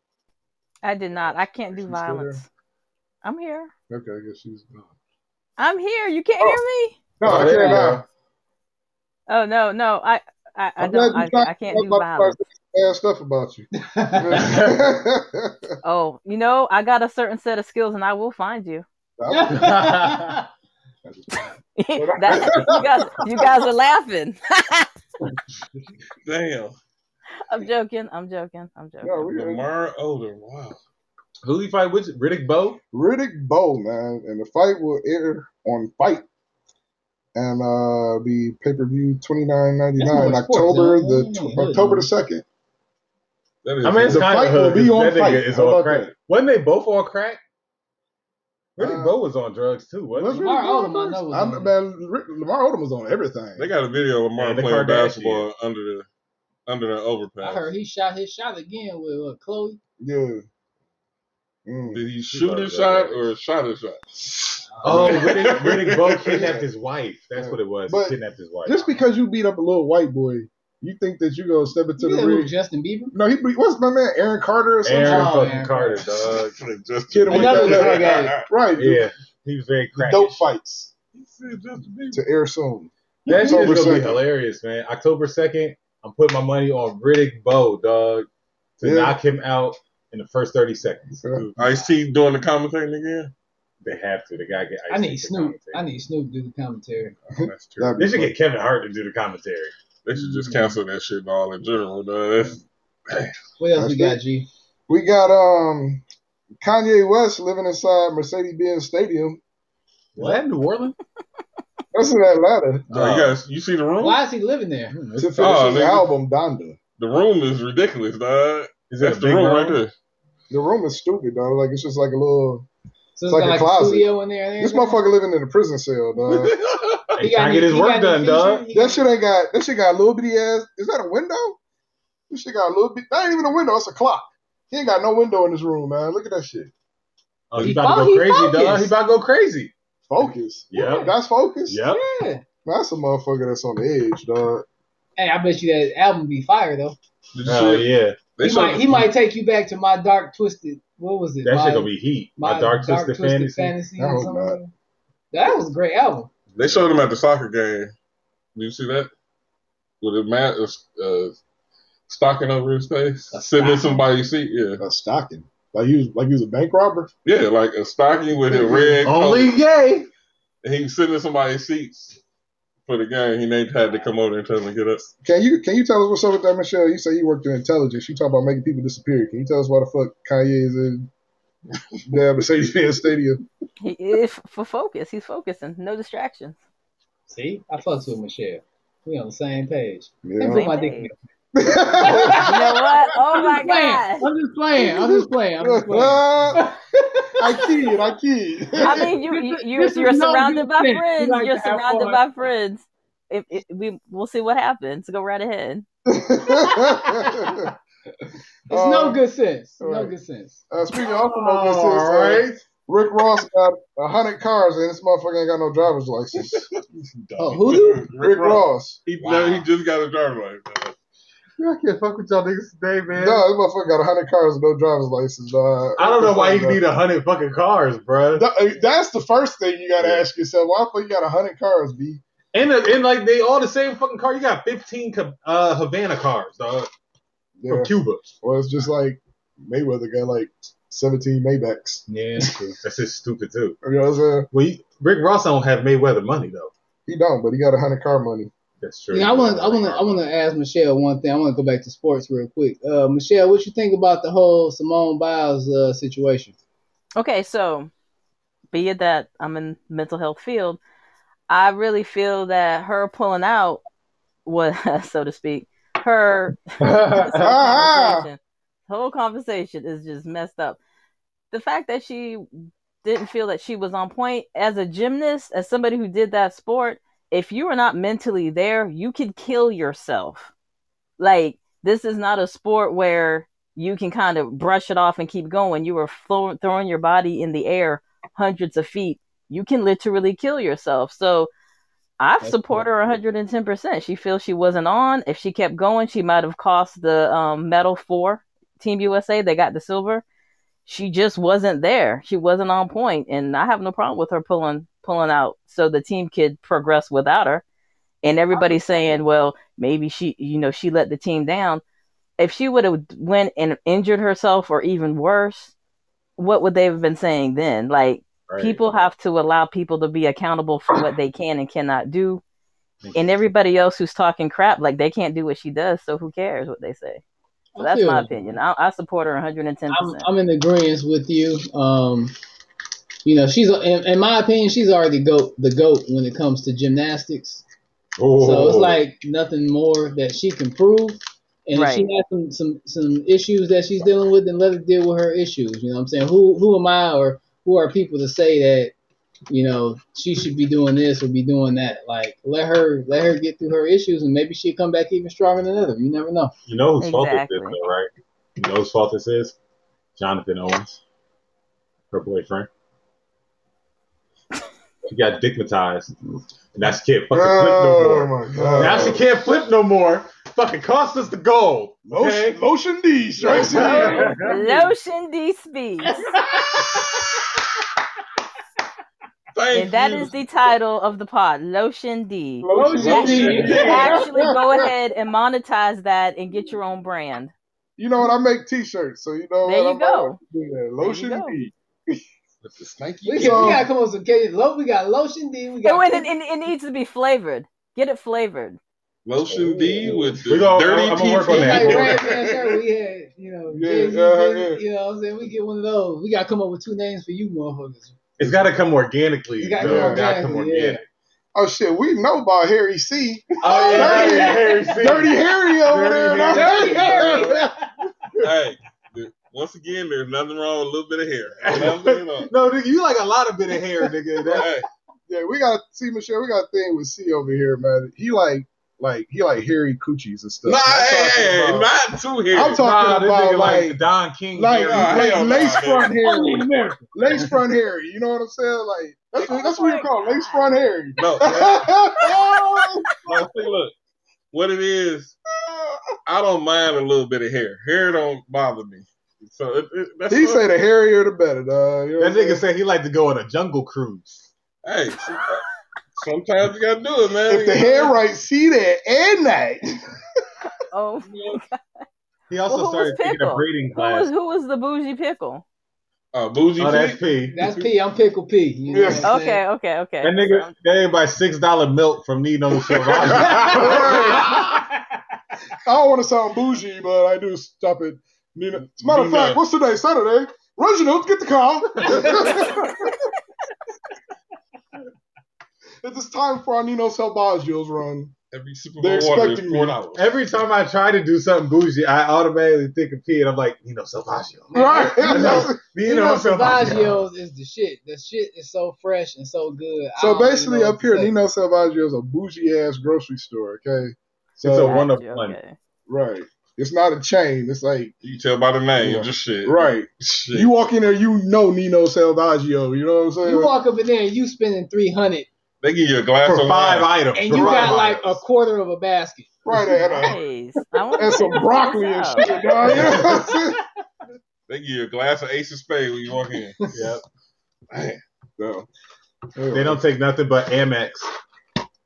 I did not. I can't do She's still there? violence. I'm here. Okay, I guess she's gone. I'm here. You Oh. can't hear me. No, I there can't. you now. Oh no, no. I I, I I'm glad don't. you I, tried I to can't talk do about the violence. Bad stuff about you. Oh, you know, I got a certain set of skills, and I will find you. that, you guys, you guys are laughing. Damn. I'm joking. I'm joking. I'm joking. no, we, Lamar Odom. Wow. Who he fight with? Riddick Bowe. Riddick Bowe, man, and the fight will air on Fight and uh, be pay per view twenty nine ninety That's more nine sports, October the though. That ain't tw- hood, October the man. second. That is. I mean, it's The kind fight of will hood. be on that fight. nigga is How on about crack. that? Wasn't they both on crack? Really, Uh, Bo was on drugs too, Let's wasn't Lamar really go Odom, I first. know, was I'm- on it. man, Rick- Lamar Odom was on everything. They got a video of Lamar And the playing Kardashians. basketball under the under the I overpass. heard he shot his shot again with uh, Chloe. Yeah. Mm. Did he shoot thought his about shot that. or shot his shot? Oh, where did, where did Bo kidnapped his wife? That's what it was. But he kidnapped his wife. Just because you beat up a little white boy, you think that you gonna step into You the know who ring? Justin Bieber? No, he beat, what's my man Aaron Carter or something? Aaron Oh, fucking Aaron Carter, Uh, dog. just Kid with Another that- drug addict. Right. dude. Yeah, he was very The cracky. dope fights Justin to air soon. That shit is October gonna be 2nd. hilarious, man. October second, I'm putting my money on Riddick Bowe, dog, to Yeah. knock him out in the first thirty seconds. Yeah. Ice T doing the commentating again. They have to. They gotta get. I Ice need to Snoop. commentate. I need Snoop to do the commentary. Oh, that's true. That'd be They should fun. get Kevin Hart to do the commentary. They should just cancel that shit all in general. Though. That's What else That's we got, it. G? We got um Kanye West living inside Mercedes Benz Stadium. Was that in New Orleans? That's in Atlanta. No, you guys, you see the room? Why is he living there? Hmm. To Is finish Oh, his nigga. album Donda. The room is ridiculous, dog. That's a the big room room? right there. The room is stupid, dog. Like it's just like a little. So It's it's like got a like a closet. studio in there. and This everything? motherfucker living in a prison cell, dog. He trying to got get any- his he work got done, any dog. features? He That got- shit ain't got. That shit got a little bitty ass. Is that a window? This shit got a little bit. That ain't even a window. It's a clock. He ain't got no window in this room, man. Look at that shit. Oh, he He about to fo- go he crazy, dog. focused. He about to go crazy. Focus. Yep. That's focus. Yep. Yeah. That's a motherfucker that's on the edge, dog. Hey, I bet you that album be fire though. Did you Oh see it? yeah. They he showed might the- he might take you back to my dark twisted. What was it? That my, shit gonna be heat. My, dark, twisted, fantasy. fantasy. I or hope something not. like that. That was a great album. They showed him at the soccer game. Did you see that? With a mat, uh, stocking over his face, A sitting in stocking? somebody's seat. Yeah, A stocking. Like he was like he was a bank robber. yeah, like a stocking with a red. Only Coat. gay. And he was sitting in somebody's seats for the game. He they had to come over and tell him to get up. Can you can you tell us what's up with that, Michelle? You say you worked in intelligence. You talk about making people disappear. Can you tell us why the fuck Kanye is in damn Mercedes Benz Stadium? He is for focus. He's focusing. No distractions. See, I fucks with Michelle. We on the same page. Let me Yeah. put my dick in there. You know what? Oh my I'm just playing. god. I'm just playing. I'm just playing. I'm just playing. I kid, I kid. I mean, you you This is- you're, this you're is no good surrounded by sense. We friends. like to you're have surrounded fun. by friends. If, if we we'll see what happens. Go right ahead. uh, It's no good sense. No right. good sense. Um, uh, speaking of no good sense, All uh, right. Rick Ross got a hundred cars and this motherfucker ain't got no driver's license. Oh, who? Rick Ross. He, Wow. no, he just got a driver license. I can't fuck with y'all niggas today, man. No, this motherfucker got a hundred cars and no driver's license, dog. I don't know why you Dog. need a hundred fucking cars, bruh. Th- uh, That's the first thing you gotta ask yourself. Why the fuck you got hundred cars, B? And, uh, and like they all the same fucking car. You got fifteen ca- uh, Havana cars, dog, Yeah. from Cuba. Well, it's just like Mayweather got like seventeen Maybachs. Yeah, that's true. That's just stupid too. You know what I'm saying? Well, you, Rick Ross don't have Mayweather money though. He don't, but he got a hundred car money. That's true. Yeah, I want to. I want to. I want to ask Michelle one thing. I want to go back to sports real quick. Uh, Michelle, what you think about the whole Simone Biles uh, situation? Okay, so be it that I'm in mental health field, I really feel that her pulling out was, so to speak, her Ah, this whole Uh-huh. conversation, the whole conversation is just messed up. The fact that she didn't feel that she was on point as a gymnast, as somebody who did that sport, if you are not mentally there, you could kill yourself. Like this is not a sport where you can kind of brush it off and keep going. You are flo- throwing your body in the air hundreds of feet. You can literally kill yourself. So I That's support her 110%. She feels she wasn't on. If she kept going, she might have cost the um, medal for Team USA. They got the silver. She just wasn't there. She wasn't on point, and I have no problem with her pulling pulling out so the team could progress without her. And everybody's saying, well, maybe she, you know, she let the team down. If she would have went and injured herself or even worse, what would they have been saying then? Like people have to allow people to be accountable for what they can and cannot do and everybody else who's talking crap like they can't do what she does so who cares what they say so that's my opinion i, I support her 110% I'm, I'm in agreement with you. Um, you know, she's in, in my opinion, she's already goat the goat when it comes to gymnastics. So it's like nothing more that she can prove. And if she Right. has some, some some issues that she's dealing with, then let her deal with her issues. You know what I'm saying? Who who am I or who are people to say that you know she should be doing this or be doing that? Like let her let her get through her issues and maybe she'll come back even stronger than ever. You never know. You know whose fault this Exactly. is, though, right? You know whose fault this is? Jonathan Owens, her boyfriend. She got digmatized. Now she can't fucking flip no Oh more. my god. Now she can't flip no more. Fucking cost us the gold. Okay? Lotion, lotion D strikes again. Lotion D speeds. Thank And that you. is the title of the pod, Lotion D. Lotion You D. can actually go ahead and monetize that and get your own brand. You know what? I make t-shirts, so you know There what? you I might go. have to do that. Lotion go. D. With the stanky- We, So- got- we gotta come up with some cases. Lo- we got lotion D. We And got when it, it, it needs to be flavored. Get it flavored. Lotion D with the We gonna- dirty I'm- I'm gonna TP. work on It's that. like Red Man shirt. We had, you know, Yeah, Jay-Z, uh, Jay-Z, you know what I'm saying? We get one of those. We got to come up with two names for you motherfuckers. It's got to come organically. It's gotta though. come It's gotta come organically, yeah. organic. Oh shit, we know about Harry C. Oh, yeah. Dirty- Harry, Harry C. Dirty Harry over Dirty there. Harry. Hey, th- once again, there's nothing wrong with a little bit of hair. Nothing at all. No, nigga, you like a lot of bit of hair, nigga. That- Hey, Yeah, we got see Michelle. We got a thing with C over here, man. He like like he like hairy coochies and stuff. nah, I'm hey, talking hey, about- not too hairy. I'm talking nah, this about, nigga like- like, the Don King. like, hair. uh, Nah, like hell no, lace man. front hair, America. lace front hair. You know what I'm saying? Like that's what, that's what Oh you call lace front hair. No, oh, no, see, look, what it is, I don't mind a little bit of hair. Hair don't bother me. So it, it, that's he what- say the hairier the better, dog. You know That what I'm saying? nigga said he like to go on a jungle cruise. Hey, sometimes you gotta do it, man. if the hair right, see that and that. Oh, He also Well, who started was taking a Pickle? breeding who was class. who was the bougie pickle? Uh, bougie Oh, that's feet. P. That's P. I'm Pickle P. You know what I'm saying? Okay, okay, okay. That nigga, that ain't buy six dollar milk from Nino Shavazzi. I don't want to sound bougie, but I do stop it. Nina. As a matter of Nina. fact, what's today? Saturday. Reginald, get the car. it is time for our Nino Salvaggio's run. Every super They're Bowl water is expecting four me. dollars. Every time I try to do something bougie, I automatically think of P, and I'm like, Nino Salvaggio. Right? Nino, You know, Salvaggio. Savagio's is the shit. The shit is so fresh and so good. I so don't even basically, know up what to here, say. Nino Salvaggio is a bougie ass grocery store. Okay, so It's a Got one of you, one. okay. right, it's not a chain. It's like You can tell by the name, Yeah. just shit. right. Shit. You walk in there, you know Nino Salvaggio. You know what I'm saying? You walk up in there and you spending three hundred, they give you a glass For of five wine. items. and For you five got like a items. quarter of a basket. right at a Nice. I want and some broccoli and shit, dog. You know what I'm saying? They give you a glass of Ace of Spades when you walk in. Oh, Yep. Man. No. They don't take nothing but Amex. Oh,